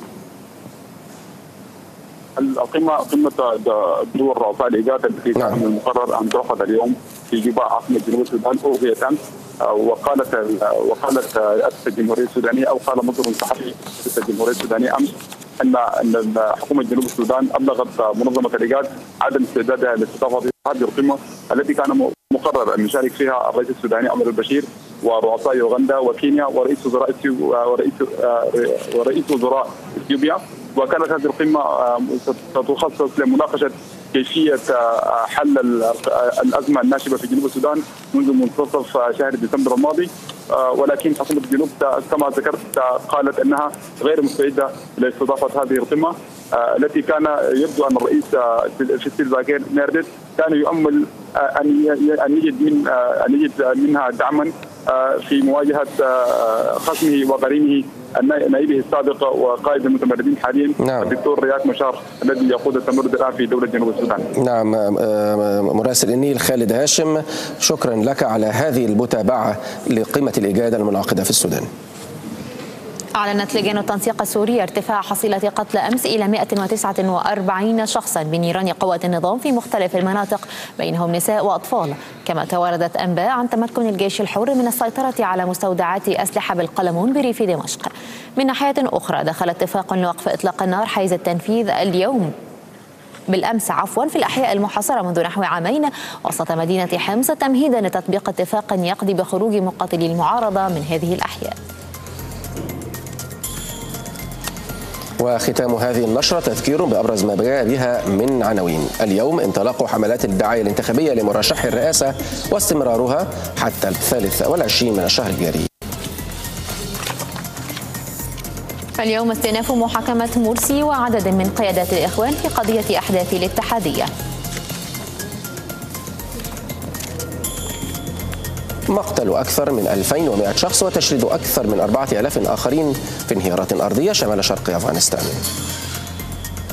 القمه قمه دول رؤساء الايجاد التي كان من المقرر أن تعقد اليوم في جوبا عاصمة جنوب السودان الغيت وقالت وقالت رئاسة الجمهورية السودانية أو قال مصدر صحفي رئاسة الجمهورية السودانية أمس ان أن حكومه جنوب السودان أبلغت منظمة الايجاد عدم استعدادها لاستضافه هذه القمه التي كان مقرر ان يشارك فيها الرئيس السوداني عمر البشير ورؤساء اوغندا وكينيا ورئيس وزراء ورئيس ورئيس وزراء إثيوبيا. وكانت هذه القمة ستخصص لمناقشة كيفية حل الأزمة الناشبة في جنوب السودان منذ منتصف شهر ديسمبر الماضي. ولكن حكومه الجنوب كما ذكرت قالت إنها غير مستعدة لاستضافة هذه القمة التي كان يبدو أن الرئيس في سيلفا ميردت كان يؤمل أن يجد من أن يجد منها دعما في مواجهة خصمه وقرينه نائبه السابق وقائد المتمردين حاليا نعم. الدكتور رياك مشار الذي يقود التمرد الآن في دولة جنوب السودان. نعم مراسل النيل خالد هاشم شكرا لك على هذه المتابعة لقمه الإيجاد المنعقدة في السودان. أعلنت لجان التنسيق السورية ارتفاع حصيلة قتل أمس إلى 149 شخصا بنيران قوات النظام في مختلف المناطق بينهم نساء وأطفال. كما تواردت أنباء عن تمكن الجيش الحر من السيطرة على مستودعات أسلحة بالقلمون بريف دمشق. من ناحية أخرى دخل اتفاق لوقف إطلاق النار حيز التنفيذ اليوم. بالأمس عفوا في الأحياء المحاصرة منذ نحو عامين وسط مدينة حمص تمهيدا لتطبيق اتفاق يقضي بخروج مقاتلي المعارضة من هذه الأحياء. وختام هذه النشرة تذكير بأبرز ما جاء بها من عناوين. اليوم انطلاق حملات الدعاية الانتخابية لمرشح الرئاسة واستمرارها حتى الثالث والعشرين من الشهر الجاري. اليوم استئناف محاكمة مرسي وعدد من قيادات الإخوان في قضية أحداث الاتحادية. مقتل أكثر من 2100 شخص وتشريد أكثر من 4000 آخرين في انهيارات أرضية شمال شرق أفغانستان.